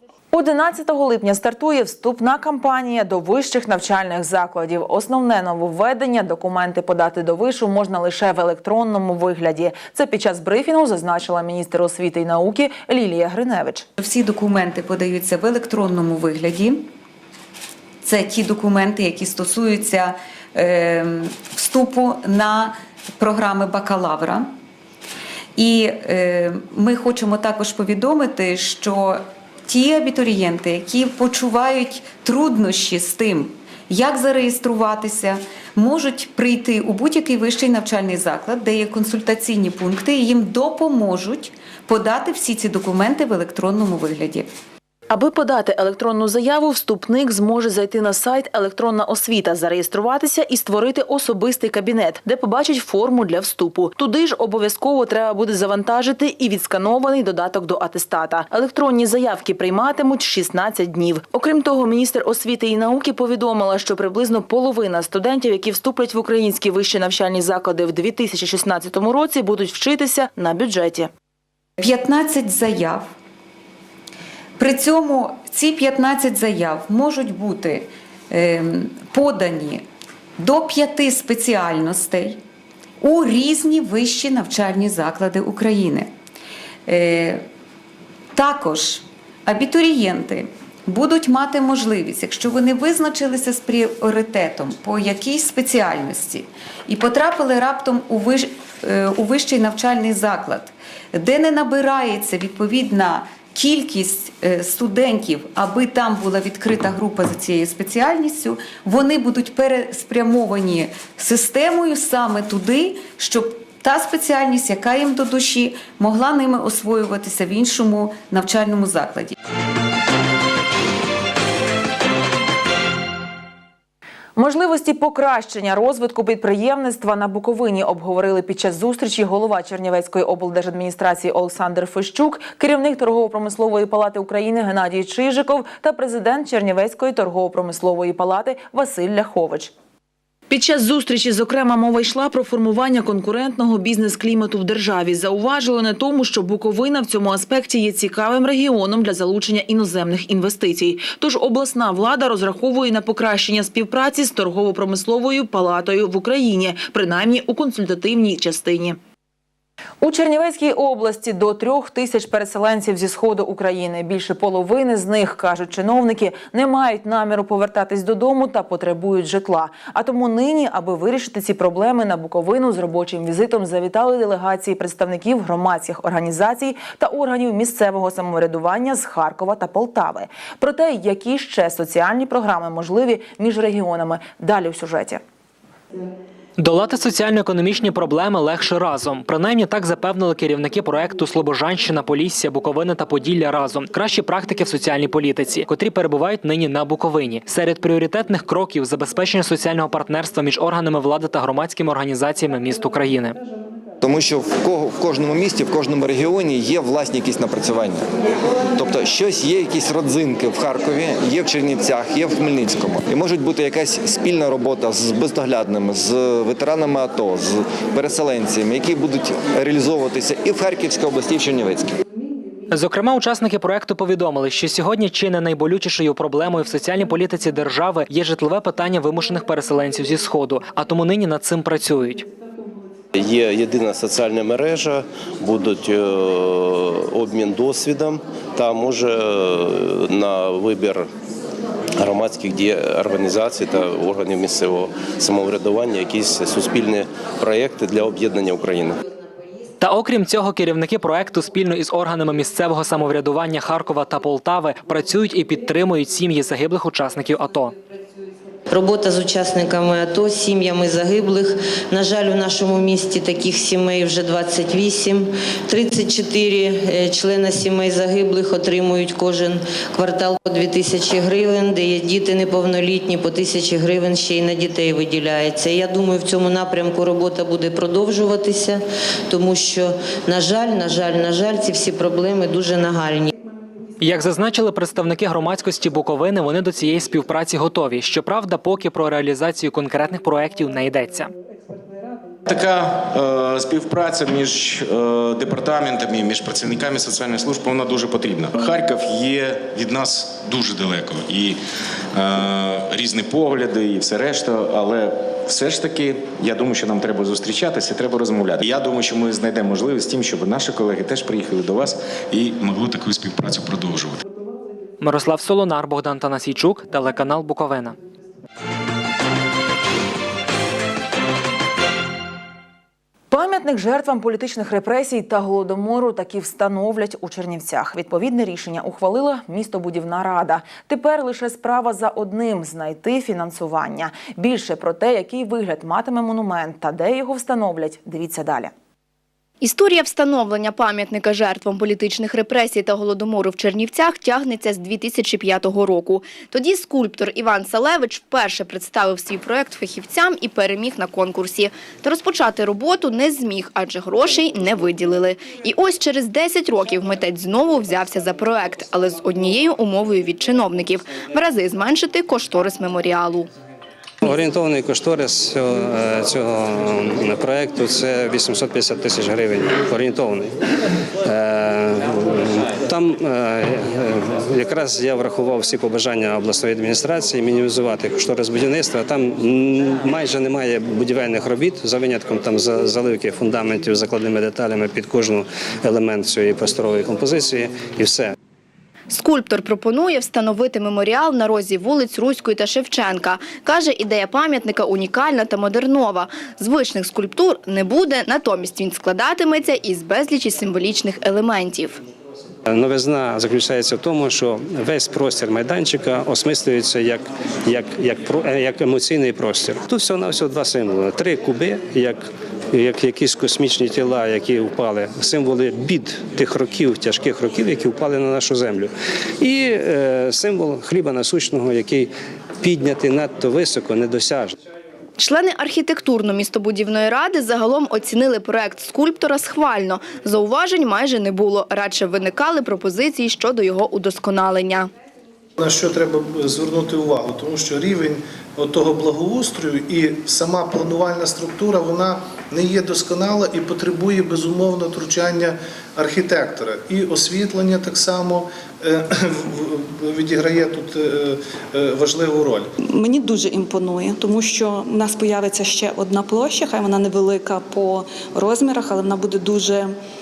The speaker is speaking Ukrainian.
11 липня стартує вступна кампанія до вищих навчальних закладів. Основне нововведення – документи подати до вишу можна лише в електронному вигляді. Це під час брифінгу зазначила міністр освіти і науки Лілія Гриневич. Всі документи подаються в електронному вигляді. Це ті документи, які стосуються е, вступу на програми бакалавра. І е, ми хочемо також повідомити, що ті абітурієнти, які почувають труднощі з тим, як зареєструватися, можуть прийти у будь-який вищий навчальний заклад, де є консультаційні пункти, і їм допоможуть подати всі ці документи в електронному вигляді. Аби подати електронну заяву, вступник зможе зайти на сайт Електронна освіта, зареєструватися і створити особистий кабінет, де побачить форму для вступу. Туди ж обов'язково треба буде завантажити і відсканований додаток до атестата. Електронні заявки прийматимуть 16 днів. Окрім того, міністр освіти і науки повідомила, що приблизно половина студентів, які вступлять в українські вищі навчальні заклади в 2016 році, будуть вчитися на бюджеті. 15 заяв. При цьому ці 15 заяв можуть бути ем, подані до п'яти спеціальностей у різні вищі навчальні заклади України. Е, також абітурієнти будуть мати можливість, якщо вони визначилися з пріоритетом по якійсь спеціальності і потрапили раптом у, е, у вищий навчальний заклад, де не набирається відповідна кількість е, студентів, аби там була відкрита група за цією спеціальністю, вони будуть переспрямовані системою саме туди, щоб та спеціальність, яка їм до душі, могла ними освоюватися в іншому навчальному закладі. Можливості покращення розвитку підприємництва на Буковині обговорили під час зустрічі голова Чернівецької облдержадміністрації Олександр Фищук, керівник торгово-промислової палати України Геннадій Чижиков та президент Чернівецької торгово-промислової палати Василь Ляхович. Під час зустрічі, зокрема, мова йшла про формування конкурентного бізнес-клімату в державі. Зауважили на тому, що Буковина в цьому аспекті є цікавим регіоном для залучення іноземних інвестицій. Тож обласна влада розраховує на покращення співпраці з торгово-промисловою палатою в Україні, принаймні у консультативній частині. У Чернівецькій області до трьох тисяч переселенців зі сходу України. Більше половини з них кажуть чиновники не мають наміру повертатись додому та потребують житла. А тому нині, аби вирішити ці проблеми на Буковину з робочим візитом завітали делегації представників громадських організацій та органів місцевого самоврядування з Харкова та Полтави. Про те, які ще соціальні програми можливі між регіонами. Далі в сюжеті. Долати соціально-економічні проблеми легше разом. Принаймні так запевнили керівники проекту Слобожанщина, Полісся, Буковина та Поділля разом. Кращі практики в соціальній політиці, котрі перебувають нині на Буковині. Серед пріоритетних кроків забезпечення соціального партнерства між органами влади та громадськими організаціями міст України. Тому що в кого в кожному місті, в кожному регіоні є власні якісь напрацювання. Тобто щось є, якісь родзинки в Харкові, є в Чернівцях, є в Хмельницькому. І може бути якась спільна робота з бездоглядними, з ветеранами АТО, з переселенцями, які будуть реалізовуватися і в Харківській області, і в Чернівецькій. Зокрема, учасники проекту повідомили, що сьогодні чи не найболючішою проблемою в соціальній політиці держави є житлове питання вимушених переселенців зі сходу, а тому нині над цим працюють. Є єдина соціальна мережа, будуть е, обмін досвідом та може е, на вибір громадських дій організацій та органів місцевого самоврядування якісь суспільні проекти для об'єднання України. Та окрім цього, керівники проекту спільно із органами місцевого самоврядування Харкова та Полтави працюють і підтримують сім'ї загиблих учасників АТО. Робота з учасниками АТО, сім'ями загиблих. На жаль, у нашому місті таких сімей вже 28. 34 е, члена сімей загиблих отримують кожен квартал по 2 тисячі гривень, де є діти неповнолітні, по тисячі гривень ще й на дітей виділяється. Я думаю, в цьому напрямку робота буде продовжуватися, тому що, на жаль, на жаль, на жаль, ці всі проблеми дуже нагальні. Як зазначили представники громадськості Буковини, вони до цієї співпраці готові. Щоправда, поки про реалізацію конкретних проєктів не йдеться. Така е, співпраця між е, департаментами, між працівниками соціальної служби, вона дуже потрібна. Харків є від нас дуже далеко, і е, різні погляди, і все решта. Але все ж таки, я думаю, що нам треба зустрічатися, треба розмовляти. Я думаю, що ми знайдемо можливість тим, щоб наші колеги теж приїхали до вас і могли таку співпрацю продовжувати. Мирослав Солонар, Богдан Танасійчук, телеканал Буковина. Пам'ятник жертвам політичних репресій та голодомору таки встановлять у Чернівцях. Відповідне рішення ухвалила містобудівна рада. Тепер лише справа за одним знайти фінансування. Більше про те, який вигляд матиме монумент та де його встановлять. Дивіться далі. Історія встановлення пам'ятника жертвам політичних репресій та голодомору в Чернівцях тягнеться з 2005 року. Тоді скульптор Іван Салевич вперше представив свій проект фахівцям і переміг на конкурсі. Та розпочати роботу не зміг, адже грошей не виділили. І ось через 10 років митець знову взявся за проект, але з однією умовою від чиновників – в рази зменшити кошторис меморіалу. Орієнтовний кошторис цього, е, проекту це 850 тисяч гривень. Орієнтовний. Е, Там е, якраз я врахував всі побажання обласної адміністрації мінімізувати кошторис будівництва. Там майже немає будівельних робіт, за винятком там за- заливки фундаментів закладними деталями під кожну елемент цієї просторової композиції і все. Скульптор пропонує встановити меморіал на розі вулиць Руської та Шевченка. Каже, ідея пам'ятника унікальна та модернова. Звичних скульптур не буде, натомість він складатиметься із безлічі символічних елементів. Новизна заключається в тому, що весь простір майданчика осмислюється як, як, як, е, як емоційний простір. Тут всього на всього два символи: три куби, як, як якісь космічні тіла, які впали, символи бід тих років, тяжких років, які впали на нашу землю, і е, символ хліба насущного, який піднятий надто високо, недосяжний. Члени архітектурно-містобудівної ради загалом оцінили проект скульптора схвально. Зауважень майже не було. Радше виникали пропозиції щодо його удосконалення. На що треба звернути увагу, тому що рівень того благоустрою і сама планувальна структура вона не є досконала і потребує безумовно втручання архітектора. І освітлення так само е, відіграє тут е, е, важливу роль. Мені дуже імпонує, тому що в нас появиться ще одна площа, хай вона невелика по розмірах, але вона буде дуже